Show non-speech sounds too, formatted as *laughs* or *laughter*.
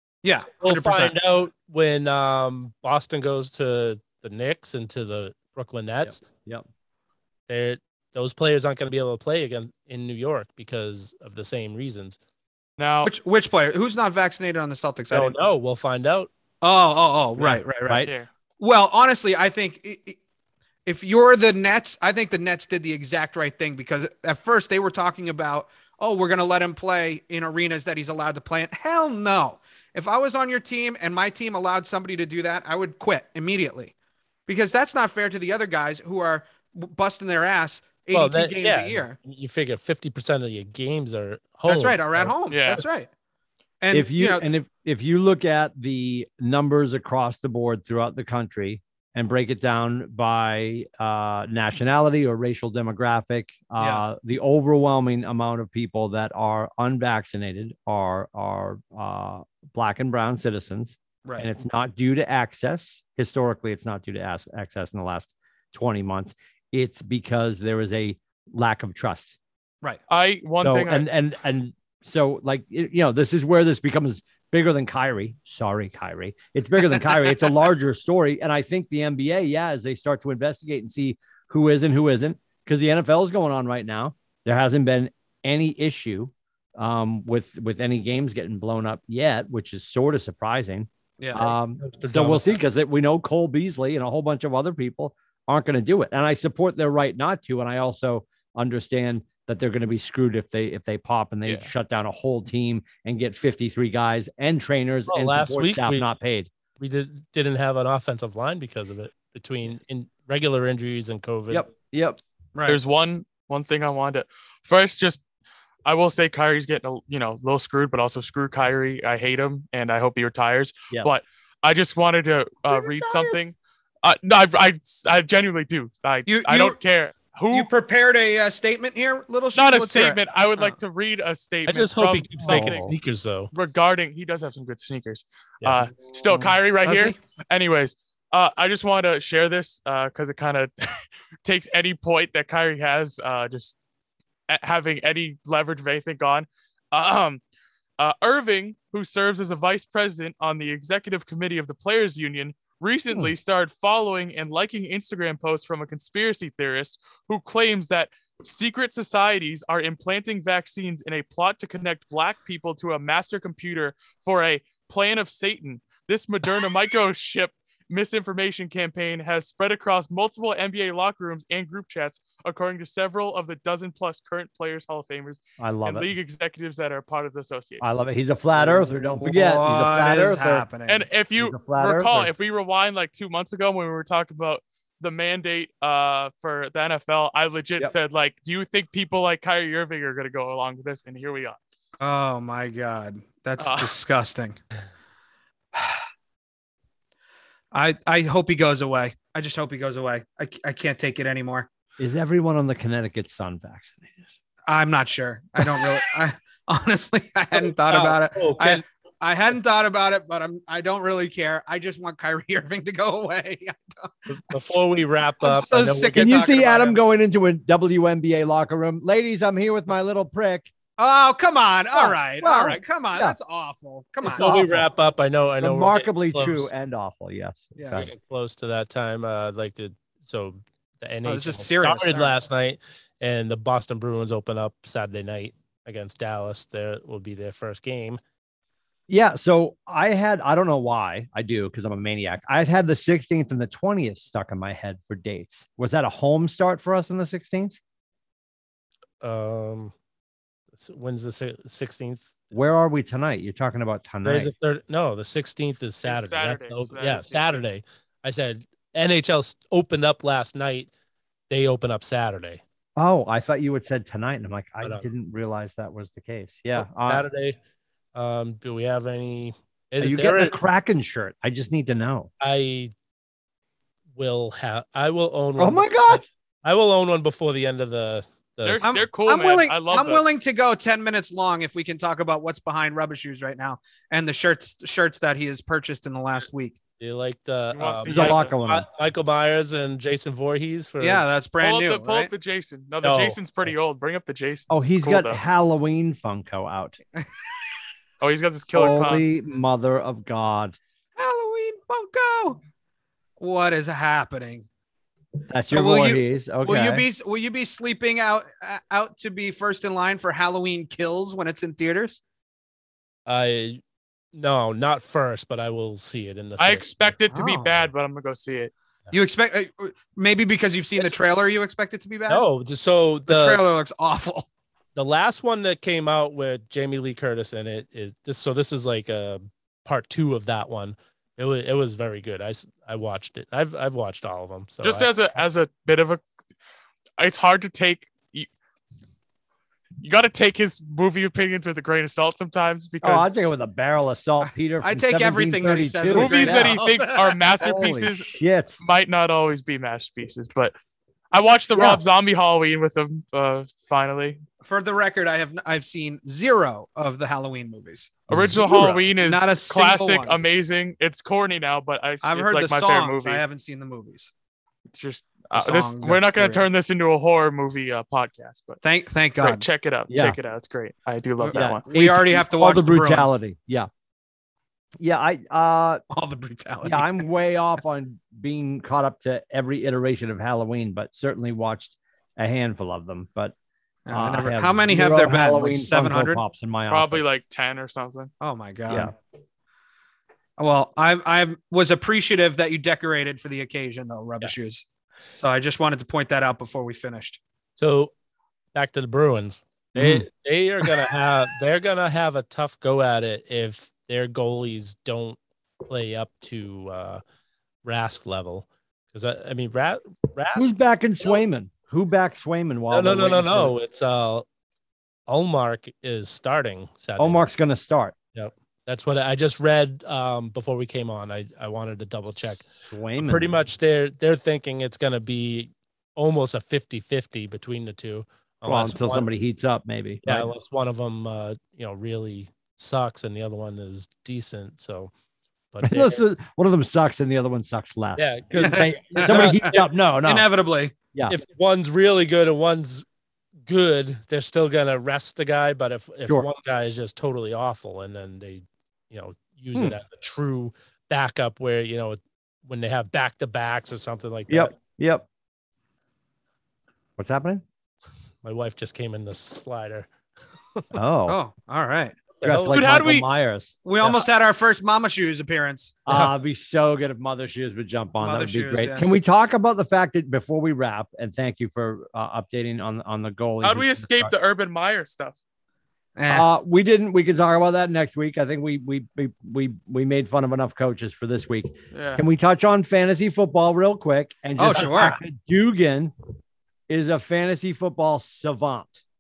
yeah, We'll 100%. find out when um, Boston goes to the Knicks and to the Brooklyn Nets. Yep. They're, those players aren't going to be able to play again in New York because of the same reasons. Now, which which player who's not vaccinated on the Celtics? I So didn't- no, we'll find out. Oh, oh, oh, right, right, right. Right. yeah. Well, honestly, I think i- i- if you're the Nets, I think the Nets did the exact right thing because at first they were talking about, oh, we're going to let him play in arenas that he's allowed to play in. Hell no. If I was on your team and my team allowed somebody to do that, I would quit immediately because that's not fair to the other guys who are w- busting their ass 82 Well, that- games yeah. a year. You figure fifty percent of your games are home. That's right. Are at home. Yeah. That's right. And if you, know, and if if you look at the numbers across the board throughout the country and break it down by uh, nationality or racial demographic, uh, Yeah. the overwhelming amount of people that are unvaccinated are are uh, black and brown citizens, right. and it's not due to access. Historically, it's not due to ac- access in the last twenty months. It's because there is a lack of trust I one so, thing I- and and and so like y- you know this is where this becomes bigger than Kyrie. Sorry, Kyrie. It's bigger than Kyrie. *laughs* It's a larger story, and I think the NBA, yeah, as they start to investigate and see who is and who isn't, because the NFL is going on right now. There hasn't been any issue um, with with any games getting blown up yet, which is sort of surprising. yeah. Um, so we'll see because we know Cole Beasley and a whole bunch of other people aren't going to do it, and I support their right not to, and I also understand that they're going to be screwed if they if they pop and they Yeah. shut down a whole team and get 53 guys and trainers Well, and last support week staff we- not paid. We did, didn't have an offensive line because of it between in regular injuries and COVID. Yep, yep. right. there's one one thing I wanted to first just I will say Kyrie's getting a you know a little screwed, but also screw Kyrie. I hate him and I hope he retires. Yes. But I just wanted to He uh, read retires. something. Uh, no, I, I I genuinely do. I You- I you- don't care who. you prepared a uh, statement here, little not a Let's hear it. statement. I would Oh. like to read a I statement. just hope he from keeps something. making sneakers though. regarding he does have some good sneakers. Yes. Mm. Uh, still Kyrie right Does here. he? Anyways, uh, I just want to share this because it kind of *laughs* takes any point that Kyrie has, uh, just a- having any leverage of anything gone. Um, uh, Irving, who serves as a vice president on the executive committee of the Players Union, recently started following and liking Instagram posts from a conspiracy theorist who claims that secret societies are implanting vaccines in a plot to connect black people to a master computer for a plan of Satan. This Moderna microchip misinformation campaign has spread across multiple NBA locker rooms and group chats, according to several of the dozen plus current players, Hall of Famers, I love and it. league executives that are part of the association. I love it. He's a flat earther. Don't forget, he's a What flat is earther. happening? and if you He's a flat recall, earther. if we rewind like two months ago when we were talking about the mandate uh, for the NFL, I legit Yep. said like, do you think people like Kyrie Irving are going to go along with this? And here we are. oh my god, that's Uh. disgusting. I I hope he goes away. I just hope he goes away. I, c- I can't take it anymore. Is everyone on the Connecticut Sun vaccinated? I'm not sure. I don't really. I honestly, I hadn't thought about it. Oh, I- I hadn't thought about it, but I'm. I don't really care. I just want Kyrie *laughs* Irving to go away. before we wrap I'm up, so I know sick we- of Can you talking see about Adam him. going into a WNBA locker room? Ladies, I'm here with my little prick. Oh come on! All Oh, right, well, all right. Come on, yeah. that's awful. Come It's on. *laughs* *laughs* before we awful. wrap up, I know, I know, we're getting Remarkably close. true and awful. Yes. Yes. We're Exactly. getting close to that time. Uh, I'd like to. So the NHL Oh, this is serious. started All right. last night, and the Boston Bruins open up Saturday night against Dallas. There will be their first game. Yeah. So I had, I don't know why I do because I'm a maniac. I had the 16th and the 20th stuck in my head for dates. Was that a home start for us on the 16th? Um, s- when's the sixteenth? Where are we tonight? You're talking about tonight. There's a third. No, the sixteenth is Saturday. That's Saturday, the- so that yeah, is the- Saturday. I said NHL s- opened up last night. They open up Saturday. oh, I thought you had said tonight. And I'm like, I Hold on. didn't realize that was the case. Yeah. Uh, Saturday. Um, do we have any? are Is you there getting a a- Kraken shirt? I just need to know. I will have. I will own. one Oh my before- God. I will own one before the end of the. the They're, I'm- they're cool, I'm man. willing. I love I'm them. willing to go ten minutes long if we can talk about what's behind Rubber Shoes right now and the shirts shirts that he has purchased in the last week. you like the, You wanna um, see There's a Yeah. lot going on. Mi- Michael Myers and Jason Voorhees for Yeah, that's brand pull new. Up the, pull right? up the Jason. No, No. the Jason's pretty old. Bring up the Jason. Oh, he's cool, got though. Halloween Funko out. Oh, he's got this killer clown. Holy mother of God. Halloween Funko. What is happening? That's So your will you- Voorhees. okay. Will you be will you be sleeping out uh, out to be first in line for Halloween Kills when it's in theaters? I no, not first, but I will see it in the. I theater. expect it to be Oh. bad, but I'm gonna go see it. You expect uh, maybe because you've seen the trailer, you expect it to be bad. No, just so the, the trailer looks awful. *laughs* the last one that came out with Jamie Lee Curtis in it is this. So this is like a part two of that one. It was it was very good. I s- I watched it. I've I've watched all of them. So just I, as a as a bit of a it's hard to take. You, you got to take his movie opinions with a grain of salt sometimes Oh, I because take it with a barrel of salt, Peter. I from take everything that he says 1732. with a grain movies of that salt. he *laughs* thinks are Holy masterpieces shit. might not always be masterpieces. But I watched the Yeah. Rob Zombie Halloween with him uh, finally. For the record, I have I've seen zero of the Halloween movies. Original Zero. Halloween is Not a single classic, one. amazing. It's corny now, but I, I've it's heard like the my favorite songs. movie. I haven't seen the movies. it's just the uh, this. song, We're not going period. to turn this into a horror movie uh, podcast, but Thank thank great, God. check it out. Yeah. Check it out. It's great. I do love Yeah. that one. We already have to All watch the the Bruins. brutality. yeah. Yeah, I uh All the brutality. yeah, I'm way off on being caught up to every iteration of Halloween, but certainly watched a handful of them. But Uh, I uh, never- I how many have zero there been? Halloween Like Funko seven hundred. pops in my Probably office. like ten or something. Oh my god. Yeah. Well, I I was appreciative that you decorated for the occasion though, rubber shoes. So I just wanted to point that out before we finished. So back to the Bruins. They they are gonna have *laughs* they're gonna have a tough go at it if their goalies don't play up to uh Rask level. Because I, I mean Ra- who's Rask backing Swayman? Who backs Swayman no while no they're no no waiting no. It's uh Olmark is starting for- Saturday. Omar's gonna start. That's what I just read um before we came on. I, I wanted to double check. Swayman. pretty much they're they're thinking it's going to be almost a 50-50 between the two well, until one, somebody heats up, maybe. yeah, right? unless one of them uh, you know really sucks and the other one is decent so *laughs* but they're- Unless uh, one of them sucks and the other one sucks less. *laughs* Yeah, because It's somebody uh, not- heats up. No, no. Inevitably. Ah. if one's really good and one's good they're still going to rest the guy but if if Sure. one guy is just totally awful and then they you know use Hmm. it as a true backup where you know when they have back to backs or something like that Yep. Yep. What's *laughs* happening? my wife just came in the slider Oh, Oh, all right. dressed like Dude, how do Michael we- *laughs* Myers. We almost had our first Mama Shoes appearance. Ah, it'd be so good if Mother Shoes would jump on. Mother that would be Shoes, great. yes. Can we talk about the fact that before we wrap, and thank you for uh, updating on on the goalie. How'd we who's escape gonna the Urban Meyer stuff? Eh, start. Uh, we didn't. We can talk about that next week. I think we we we we we made fun of enough coaches for this week. Yeah. Can we touch on fantasy football real quick? And Oh, just the sure. fact that Dugan is a fantasy football savant.